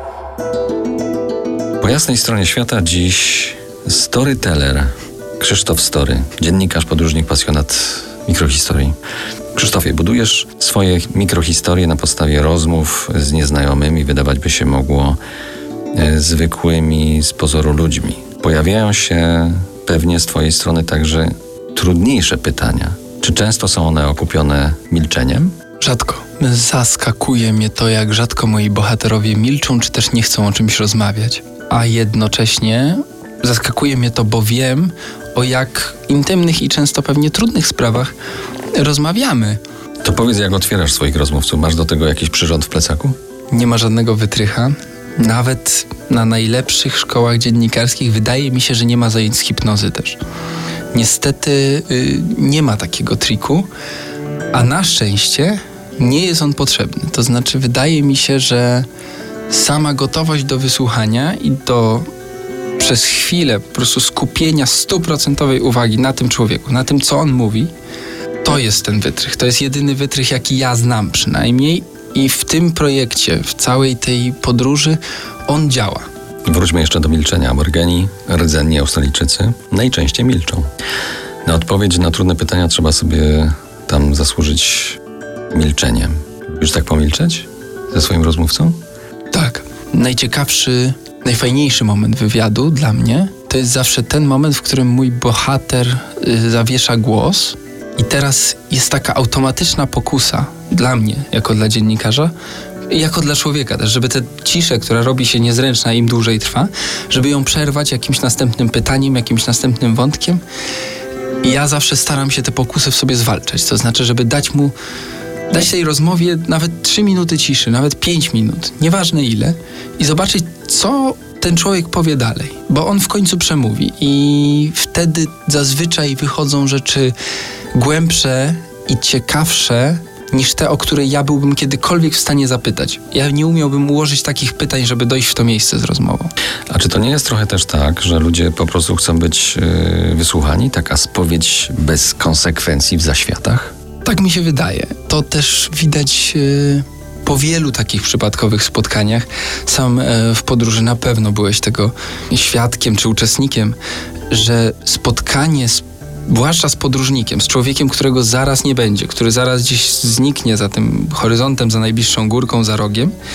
Po jasnej stronie świata dziś storyteller Krzysztof Story, dziennikarz, podróżnik, pasjonat mikrohistorii. Krzysztofie, budujesz swoje mikrohistorie na podstawie rozmów z nieznajomymi, wydawać by się mogło e, zwykłymi z pozoru ludźmi. Pojawiają się pewnie z Twojej strony także trudniejsze pytania. Czy często są one okupione milczeniem? Rzadko. Zaskakuje mnie to, jak rzadko moi bohaterowie milczą, czy też nie chcą o czymś rozmawiać. A jednocześnie zaskakuje mnie to, bo wiem, o jak intymnych i często pewnie trudnych sprawach rozmawiamy. To powiedz, jak otwierasz swoich rozmówców. Masz do tego jakiś przyrząd w plecaku? Nie ma żadnego wytrycha. Nawet na najlepszych szkołach dziennikarskich wydaje mi się, że nie ma zajęć z hipnozy też. Niestety y, nie ma takiego triku, a na szczęście nie jest on potrzebny. To znaczy, wydaje mi się, że sama gotowość do wysłuchania i do przez chwilę po prostu skupienia stuprocentowej uwagi na tym człowieku, na tym, co on mówi, to jest ten wytrych. To jest jedyny wytrych, jaki ja znam przynajmniej. I w tym projekcie, w całej tej podróży, on działa. Wróćmy jeszcze do milczenia. Aborygeni, rdzenni Australijczycy najczęściej milczą. Na odpowiedź na trudne pytania trzeba sobie tam zasłużyć milczeniem. Już tak pomilczeć ze swoim rozmówcą? Tak. Najciekawszy, najfajniejszy moment wywiadu dla mnie to jest zawsze ten moment, w którym mój bohater y, zawiesza głos. I teraz jest taka automatyczna pokusa dla mnie, jako dla dziennikarza, jako dla człowieka też, żeby tę ciszę, która robi się niezręczna im dłużej trwa, żeby ją przerwać jakimś następnym pytaniem, jakimś następnym wątkiem. I ja zawsze staram się te pokusy w sobie zwalczać. To znaczy, żeby dać mu, dać tej rozmowie nawet 3 minuty ciszy, nawet 5 minut, nieważne ile, i zobaczyć, co ten człowiek powie dalej, bo on w końcu przemówi. I wtedy zazwyczaj wychodzą rzeczy głębsze i ciekawsze niż te, o które ja byłbym kiedykolwiek w stanie zapytać. Ja nie umiałbym ułożyć takich pytań, żeby dojść w to miejsce z rozmową. A czy to nie jest trochę też tak, że ludzie po prostu chcą być yy, wysłuchani? Taka spowiedź bez konsekwencji w zaświatach? Tak mi się wydaje. To też widać. Yy po wielu takich przypadkowych spotkaniach, sam e, w podróży na pewno byłeś tego świadkiem czy uczestnikiem, że spotkanie z zwłaszcza z podróżnikiem, z człowiekiem, którego zaraz nie będzie, który zaraz gdzieś zniknie za tym horyzontem, za najbliższą górką, za rogiem,